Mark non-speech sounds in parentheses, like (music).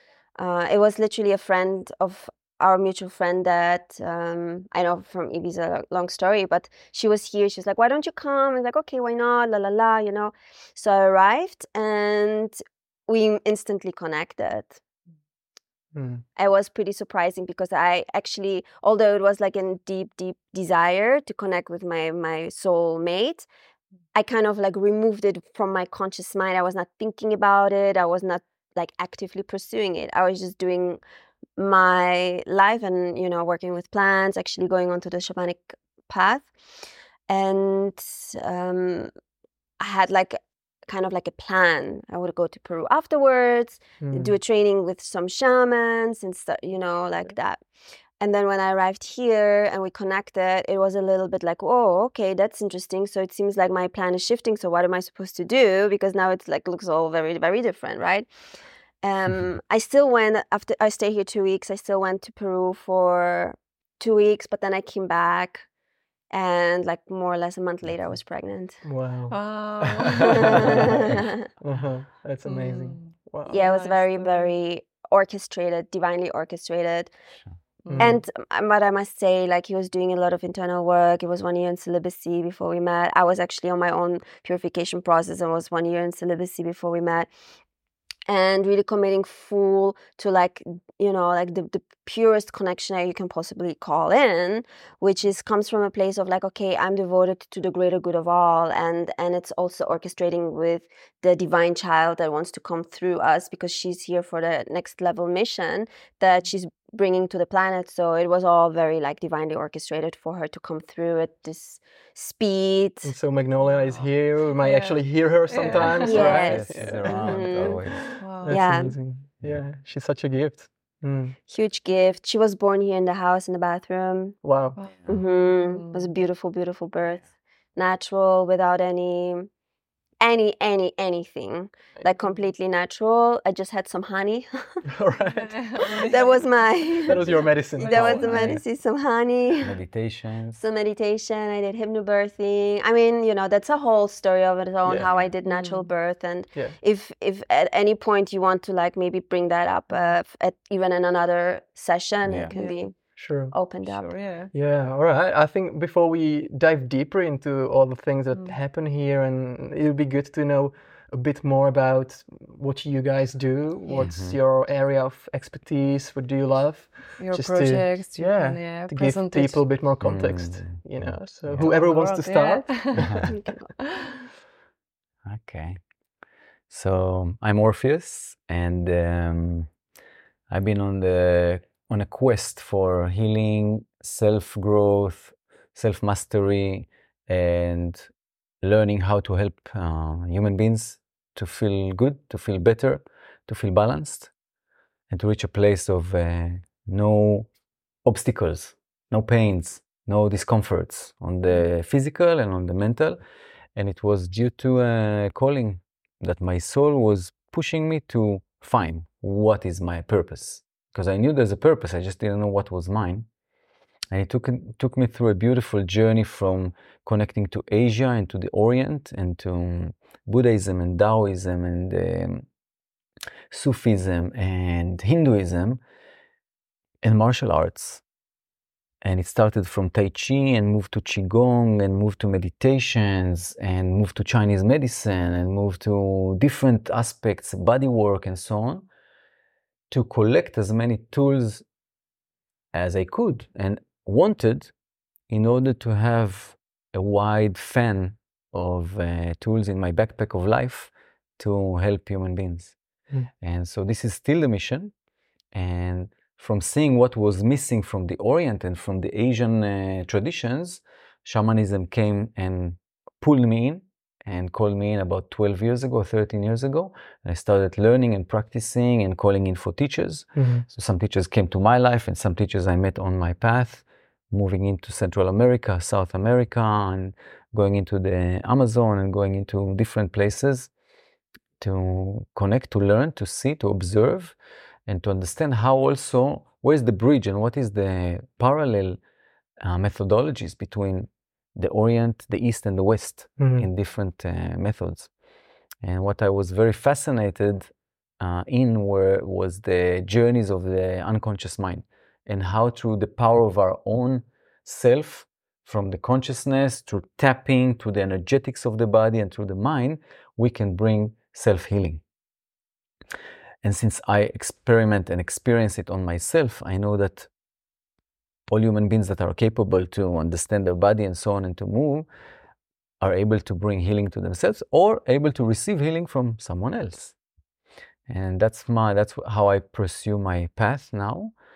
Uh, it was literally a friend of our mutual friend that um, I know from Ibiza. Long story, but she was here. She was like, "Why don't you come?" I was like, "Okay, why not?" La la la, you know. So I arrived, and we instantly connected. Mm. It was pretty surprising because I actually, although it was like a deep, deep desire to connect with my my soul mate, I kind of like removed it from my conscious mind. I was not thinking about it. I was not like actively pursuing it. I was just doing my life and you know working with plants, actually going onto the shamanic path, and um, I had like kind of like a plan. I would go to Peru afterwards, Mm. do a training with some shamans and stuff, you know, like that. And then when I arrived here and we connected, it was a little bit like, oh, okay, that's interesting. So it seems like my plan is shifting. So what am I supposed to do? Because now it's like looks all very, very different, right? Um, I still went after I stayed here two weeks. I still went to Peru for two weeks, but then I came back, and like more or less a month later, I was pregnant. Wow. Wow. (laughs) (laughs) uh-huh. That's amazing. Mm. Wow. yeah, it was nice very, very orchestrated, divinely orchestrated. Mm. And um, but I must say, like he was doing a lot of internal work. It was one year in celibacy before we met. I was actually on my own purification process and was one year in celibacy before we met. And really committing full to like you know like the, the purest connection that you can possibly call in, which is comes from a place of like okay I'm devoted to the greater good of all, and and it's also orchestrating with the divine child that wants to come through us because she's here for the next level mission that she's bringing to the planet. So it was all very like divinely orchestrated for her to come through at this speed. And so Magnolia is here. We might Yeah. actually hear her sometimes, right? Yes. She's around always. Wow. That's Yeah. amazing. Yeah, she's such a gift. Mm. Huge gift. She was born here in the house in the bathroom. Wow. Wow. hmm It was a beautiful, beautiful birth. Natural, without any, any, any, anything. Like completely natural. I just had some honey. (laughs) All right. (laughs) that was my. (laughs) That was your medicine. that was the medicine. Some honey. meditation some meditation. I did hypnobirthing. I mean, you know, that's a whole story of its own. Yeah. How I did natural Mm. birth, and Yeah. if if at any point you want to like maybe bring that up uh, at even in another session, Yeah. it can Yeah. be Sure. opened up. Yeah. Yeah, all right. I think before we dive deeper into all the things that Mm. happen here, and it would be good to know a bit more about what you guys do. What's Mhm. your area of expertise? What do you love? Your Just to- projects, you yeah, can, yeah, to give people a bit more context, Mm. you know. So Yeah. whoever the wants to world, yeah. start. (laughs) (laughs) Okay. So I'm Orpheus, and um, I've been on the on a quest for healing, self growth, self mastery, and learning how to help uh, human beings to feel good, to feel better, to feel balanced, and to reach a place of uh, no obstacles, no pains, no discomforts on the physical and on the mental. And it was due to a calling that my soul was pushing me to find what is my purpose. Because I knew there's a purpose, I just didn't know what was mine. And it took, took me through a beautiful journey from connecting to Asia and to the Orient and to Buddhism and Taoism and um, Sufism and Hinduism and martial arts. And it started from Tai Chi and moved to Qigong and moved to meditations and moved to Chinese medicine and moved to different aspects, body work and so on. To collect as many tools as I could and wanted in order to have a wide fan of uh, tools in my backpack of life to help human beings. Mm. And so this is still the mission. And from seeing what was missing from the Orient and from the Asian uh, traditions, shamanism came and pulled me in and called me in about 12 years ago, 13 years ago. And I started learning and practicing and calling in for teachers. Mhm. So some teachers came to my life and some teachers I met on my path, moving into Central America, South America, and going into the Amazon and going into different places to connect, to learn, to see, to observe, and to understand how also where's the bridge and what is the parallel uh, methodologies between the Orient, the East, and the West Mhm. in different uh, methods. And what I was very fascinated uh, in were was the journeys of the unconscious mind and how through the power of our own self, from the consciousness through tapping to the energetics of the body and through the mind, we can bring self healing. And since I experiment and experience it on myself, I know that all human beings that are capable to understand their body and so on and to move are able to bring healing to themselves or able to receive healing from someone else. And that's my that's how I pursue my path now.